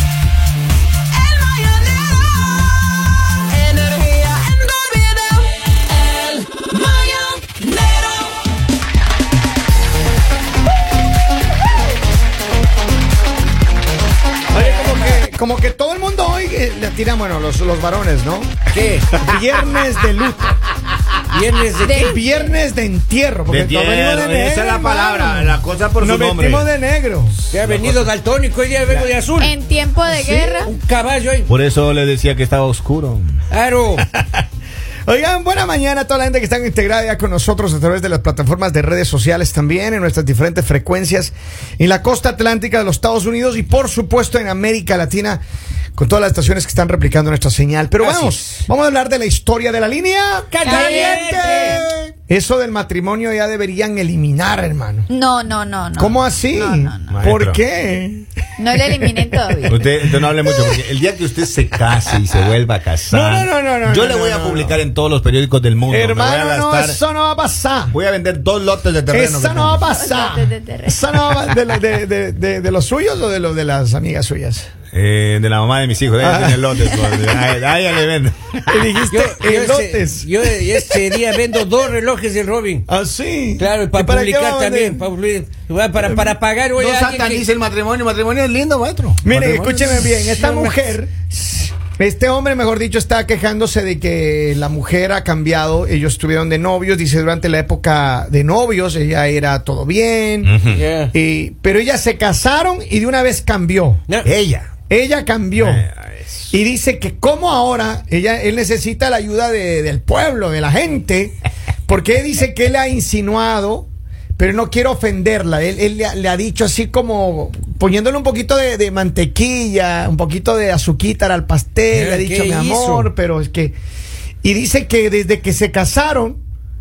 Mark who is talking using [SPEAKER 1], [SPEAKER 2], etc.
[SPEAKER 1] Como que todo el mundo hoy eh, le tira, bueno, los, los varones, ¿no?
[SPEAKER 2] ¿Qué?
[SPEAKER 1] Viernes de luto.
[SPEAKER 2] ¿Viernes de,
[SPEAKER 1] De-
[SPEAKER 2] qué?
[SPEAKER 1] Viernes de entierro. Porque
[SPEAKER 3] De
[SPEAKER 1] nos venimos de
[SPEAKER 3] tierra,
[SPEAKER 1] negro,
[SPEAKER 3] esa es la
[SPEAKER 1] hermano.
[SPEAKER 3] palabra, la cosa por
[SPEAKER 1] Nos
[SPEAKER 3] su nombre.
[SPEAKER 1] vestimos de negro.
[SPEAKER 2] Ya ha venido daltónico, hoy día vengo de azul.
[SPEAKER 4] En tiempo de guerra.
[SPEAKER 2] Un caballo ahí.
[SPEAKER 3] Por eso le decía que estaba oscuro.
[SPEAKER 2] Claro.
[SPEAKER 1] Oigan, buena mañana a toda la gente que está integrada ya con nosotros a través de las plataformas de redes sociales también, en nuestras diferentes frecuencias, en la costa atlántica de los Estados Unidos y por supuesto en América Latina, con todas las estaciones que están replicando nuestra señal. Pero
[SPEAKER 2] Así
[SPEAKER 1] vamos, vamos a hablar de la historia de la línea
[SPEAKER 2] ¡Caliente!
[SPEAKER 1] Eso del matrimonio ya deberían eliminar, hermano.
[SPEAKER 4] No, no, no, no.
[SPEAKER 1] ¿Cómo así?
[SPEAKER 4] No, no, no.
[SPEAKER 1] ¿Por
[SPEAKER 3] Maestro.
[SPEAKER 1] qué?
[SPEAKER 4] No le eliminen todavía.
[SPEAKER 3] Usted, usted no hable mucho, porque el día que usted se case y se vuelva a casar,
[SPEAKER 1] No, no, no, no, no,
[SPEAKER 3] yo le
[SPEAKER 1] no,
[SPEAKER 3] voy
[SPEAKER 1] no,
[SPEAKER 3] a
[SPEAKER 1] no.
[SPEAKER 3] publicar en todos los periódicos del mundo. me voy
[SPEAKER 1] hermano,
[SPEAKER 3] a
[SPEAKER 1] no,
[SPEAKER 3] gastar-
[SPEAKER 1] eso no va a pasar.
[SPEAKER 3] Voy a vender dos lotes de terreno.
[SPEAKER 1] Esa
[SPEAKER 3] que
[SPEAKER 1] no va a
[SPEAKER 3] tengo.
[SPEAKER 1] pasar.
[SPEAKER 4] No, de- de- de-
[SPEAKER 1] Esa no va a- de, de- de- de- de los suyos o de los de las amigas suyas.
[SPEAKER 3] Eh, de la mamá de mis hijos, ella
[SPEAKER 1] Ah.
[SPEAKER 3] tiene lotes. pues, A ella a ella le vende.
[SPEAKER 1] Y dijiste
[SPEAKER 2] Yo, yo
[SPEAKER 1] elotes. Ah,
[SPEAKER 2] este, yo este día vendo dos relojes del Robin.
[SPEAKER 1] Así.
[SPEAKER 2] Claro, y para,
[SPEAKER 1] qué
[SPEAKER 2] publicar
[SPEAKER 1] va a
[SPEAKER 2] también.
[SPEAKER 1] vender?
[SPEAKER 2] Para, publicar- para, para pagar hoy
[SPEAKER 3] No
[SPEAKER 2] a alguien que-
[SPEAKER 3] satanice el matrimonio. El matrimonio es lindo, maestro.
[SPEAKER 1] Miren,
[SPEAKER 3] Matrimonio-
[SPEAKER 1] escúcheme bien. Esta
[SPEAKER 2] Yo no-
[SPEAKER 1] mujer, este hombre, mejor dicho, está quejándose de que la mujer ha cambiado. Ellos estuvieron de novios. Dice durante la época de novios, ella era todo bien.
[SPEAKER 3] Ujú.
[SPEAKER 2] Yeah.
[SPEAKER 1] Y- pero ellas se casaron y de una vez cambió.
[SPEAKER 2] No,
[SPEAKER 3] Ella.
[SPEAKER 1] Ella cambió.
[SPEAKER 3] Eh, es-
[SPEAKER 1] Y dice que como ahora ella, él necesita la ayuda de- del pueblo, de la gente, porque él dice que él ha insinuado, pero no quiere ofenderla. Él, él le, ha, le ha dicho así como poniéndole un poquito de, de mantequilla, un poquito de azuquita al pastel, le ha
[SPEAKER 2] ¿Qué
[SPEAKER 1] dicho mi
[SPEAKER 2] hizo?
[SPEAKER 1] amor, pero es que... Y dice que desde que se casaron,